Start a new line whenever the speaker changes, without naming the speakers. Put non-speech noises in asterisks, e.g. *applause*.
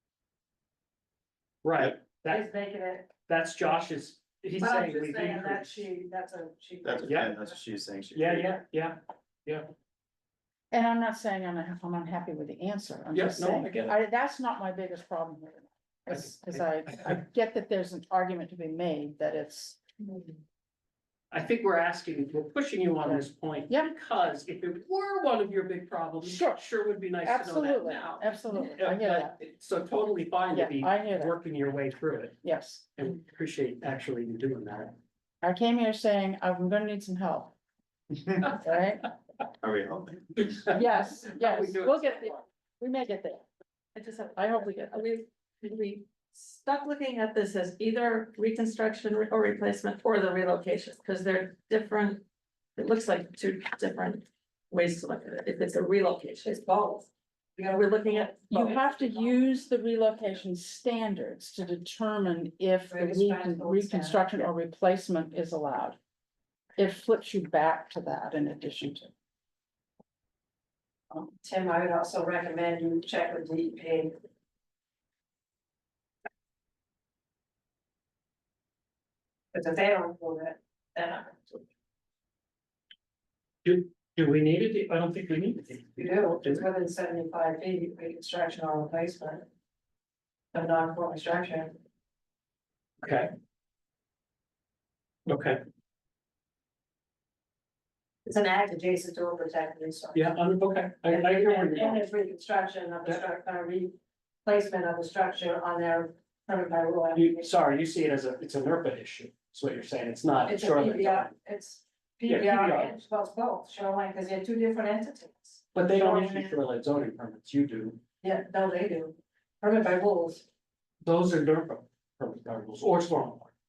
Right, that,
is making it,
that's Josh's, he's
but I'm
saying
just
we've
saying that
increased.
she, that's a, she.
That's,
Yeah.
yeah, that's what she's saying. She-
Yeah, yeah, yeah,
And I'm not saying I'm, unha- I'm unhappy with the answer, I'm
Yeah,
just
no, I
saying,
get it.
I, that's not my biggest problem here. As, as I, I get that there's an argument to be made that it's,
I think we're asking, we're pushing you on this point.
Yeah.
Because if it were one of your big problems,
Sure.
sure would be nice to know that
absolutely,
now. *laughs*
absolutely,
Yeah,
I hear that,
but it's So totally fine to be
yeah, I hear that,
working your way through it,
yes.
and appreciate actually you doing that.
I came here saying, I'm gonna need some help, all right?
*laughs* Are we helping?
*laughs*
Yes, yes,
do it
we'll get
so
there, we may get there,
I just have,
I hope we get
are
there.
we, are we stuck looking at this as either reconstruction or replacement or the relocation, because they're different. It looks like two different ways to look at it, if it's a relocation,
It's both. You know,
we're looking at.
You have to use the relocation standards to determine if the
Right, it's back to
recon-
the old standard,
reconstruction or replacement is allowed. It flips you back to that in addition to.
Tim, I would also recommend you check with E DEP. Because if they don't do it, then I-
Do we need it? I don't think we need it.
you do, it's within seventy-five feet, reconstruction or replacement. Of non-conforming structure,
Okay. Okay,
it's an act adjacent to a protected resource.
yeah, I'm, okay, I, I
And
hear where you're
and
going.
it's reconstruction of the
Yeah.
structure, replacement of the structure on their permit by rule.
You, sorry, you see it as a, it's an NERPA issue, is what you're saying, it's not
It's a
shoreline.
PBR, it's
Yeah,
PBR,
PBR.
it's both, both, shoreline, because they're two different entities.
But they don't issue
Shoreline.
shoreline zoning permits, you do,
Yeah, no, they do, permit by rules,
those are NERPA permit rules, or stormwater,